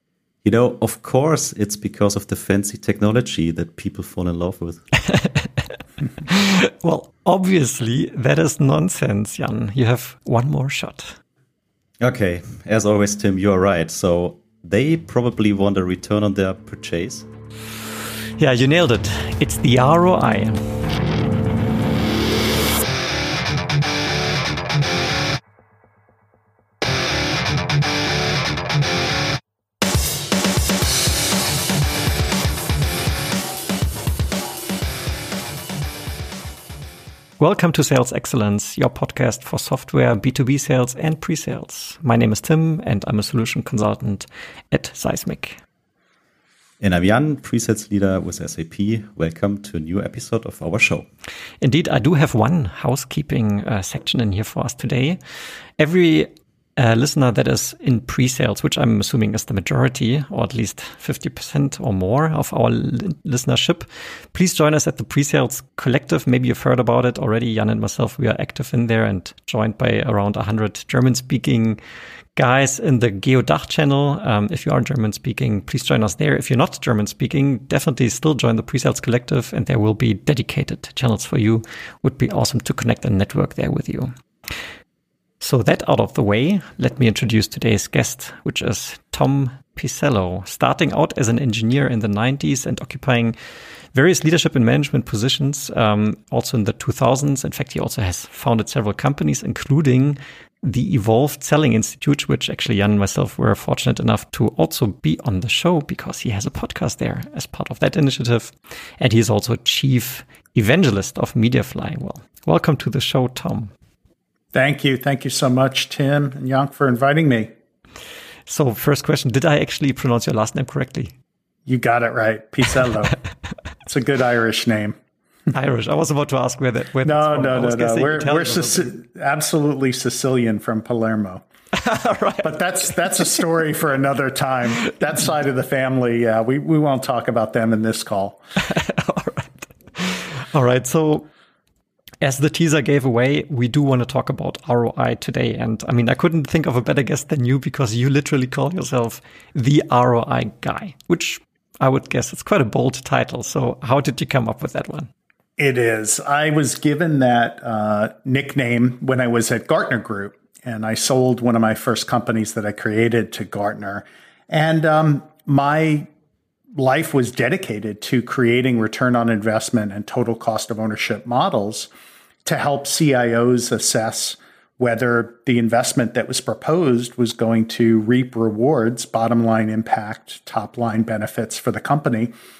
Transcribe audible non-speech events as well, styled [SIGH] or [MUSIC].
You know, of course, it's because of the fancy technology that people fall in love with. [LAUGHS] well, obviously, that is nonsense, Jan. You have one more shot. Okay, as always, Tim, you're right. So they probably want a return on their purchase. Yeah, you nailed it. It's the ROI. Welcome to Sales Excellence, your podcast for software, B2B sales, and pre sales. My name is Tim, and I'm a solution consultant at Seismic. And I'm Jan, pre-sales leader with SAP. Welcome to a new episode of our show. Indeed, I do have one housekeeping uh, section in here for us today. Every listener that is in pre-sales, which I'm assuming is the majority, or at least 50% or more of our li listenership, please join us at the pre-sales collective. Maybe you've heard about it already. Jan and myself, we are active in there and joined by around 100 German-speaking guys in the GeoDach channel. Um, if you are German speaking, please join us there. If you're not German speaking, definitely still join the pre-sales collective and there will be dedicated channels for you. Would be awesome to connect and network there with you. So that out of the way, let me introduce today's guest, which is Tom Pisello, starting out as an engineer in the 90s and occupying various leadership and management positions, um, also in the 2000s. In fact, he also has founded several companies, including the Evolved Selling Institute, which actually Jan and myself were fortunate enough to also be on the show because he has a podcast there as part of that initiative. And he is also chief evangelist of Media Flying Well. Welcome to the show, Tom. Thank you. Thank you so much, Tim and Jan, for inviting me. So, first question Did I actually pronounce your last name correctly? You got it right. Pisello. [LAUGHS] it's a good Irish name. Irish. I was about to ask where that. Where no, no, no, no. We're, we're Sic- absolutely Sicilian from Palermo. [LAUGHS] right. But that's that's a story for another time. That side of the family, yeah, we, we won't talk about them in this call. [LAUGHS] All right. All right. So as the teaser gave away, we do want to talk about ROI today. And I mean, I couldn't think of a better guest than you because you literally call yourself the ROI guy, which I would guess it's quite a bold title. So, how did you come up with that one? It is. I was given that uh, nickname when I was at Gartner Group, and I sold one of my first companies that I created to Gartner. And um, my life was dedicated to creating return on investment and total cost of ownership models to help CIOs assess whether the investment that was proposed was going to reap rewards, bottom line impact, top line benefits for the company.